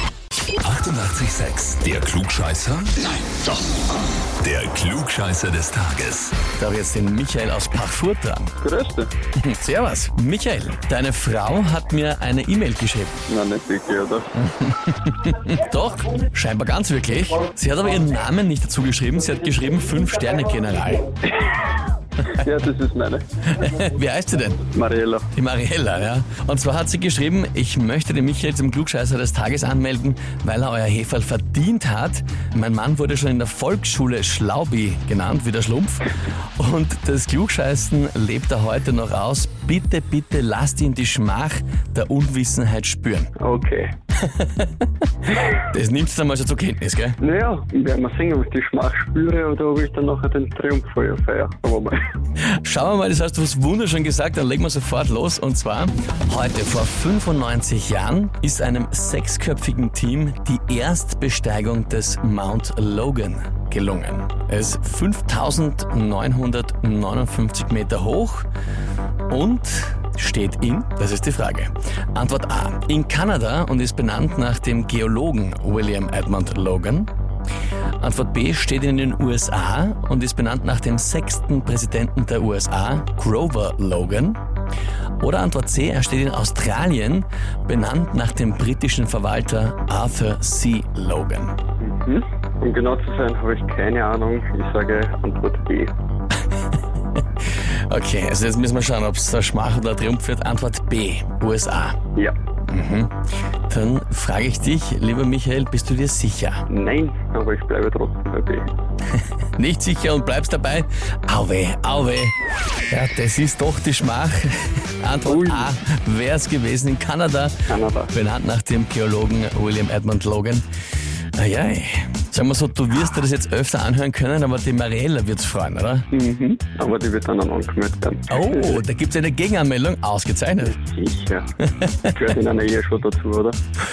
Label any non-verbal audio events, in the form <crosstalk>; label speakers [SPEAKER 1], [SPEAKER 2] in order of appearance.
[SPEAKER 1] 88,6. Der Klugscheißer? Nein, doch. Der Klugscheißer des Tages.
[SPEAKER 2] Da habe ich jetzt den Michael aus Pachfurt dran. <laughs>
[SPEAKER 3] Größte?
[SPEAKER 2] Servus. Michael, deine Frau hat mir eine E-Mail geschrieben.
[SPEAKER 3] Nein, nicht wirklich, oder? <laughs>
[SPEAKER 2] Doch, scheinbar ganz wirklich. Sie hat aber ihren Namen nicht dazu geschrieben. Sie hat geschrieben <laughs> Fünf-Sterne-General.
[SPEAKER 3] Ja, das ist meine.
[SPEAKER 2] Wie heißt sie denn?
[SPEAKER 3] Mariella.
[SPEAKER 2] Die Mariella, ja. Und zwar hat sie geschrieben, ich möchte den Michael zum Klugscheißer des Tages anmelden, weil er euer Heferl verdient hat. Mein Mann wurde schon in der Volksschule Schlaubi genannt, wie der Schlumpf. Und das Klugscheißen lebt er heute noch aus. Bitte, bitte lasst ihn die Schmach der Unwissenheit spüren.
[SPEAKER 3] Okay.
[SPEAKER 2] Das nimmst du einmal so zur Kenntnis, gell?
[SPEAKER 3] Naja, werden wir sehen, ob ich die Schmach spüre oder ob ich dann nachher den Triumph feier. feier. Aber mal. <laughs>
[SPEAKER 2] Schauen wir mal, das hast du was wunderschön gesagt, dann legen wir sofort los. Und zwar, heute vor 95 Jahren ist einem sechsköpfigen Team die Erstbesteigung des Mount Logan gelungen. Es ist 5959 Meter hoch und steht in? Das ist die Frage. Antwort A. In Kanada und ist benannt nach dem Geologen William Edmund Logan. Antwort B steht in den USA und ist benannt nach dem sechsten Präsidenten der USA, Grover Logan. Oder Antwort C, er steht in Australien, benannt nach dem britischen Verwalter Arthur C. Logan.
[SPEAKER 3] Hm? Um genau zu sein, habe ich keine Ahnung. Ich sage Antwort B.
[SPEAKER 2] Okay, also jetzt müssen wir schauen, ob es der Schmach oder der Triumph wird. Antwort B, USA.
[SPEAKER 3] Ja.
[SPEAKER 2] Dann frage ich dich, lieber Michael, bist du dir sicher?
[SPEAKER 3] Nein, aber ich bleibe trotzdem bei B.
[SPEAKER 2] Nicht sicher und bleibst dabei? Auwe, auwe. Ja, das ist doch die Schmach. Antwort
[SPEAKER 3] Ui.
[SPEAKER 2] A wäre es gewesen in Kanada.
[SPEAKER 3] Kanada.
[SPEAKER 2] benannt nach dem Geologen William Edmund Logan. Ja, sagen wir so, du wirst dir das jetzt öfter anhören können, aber die Mariella wird's freuen, oder?
[SPEAKER 3] Mhm. Aber die wird dann auch angemeldet werden.
[SPEAKER 2] Oh, da gibt's eine Gegenanmeldung, ausgezeichnet.
[SPEAKER 3] <laughs> Sicher. Gehört in einer Ehe schon dazu, oder?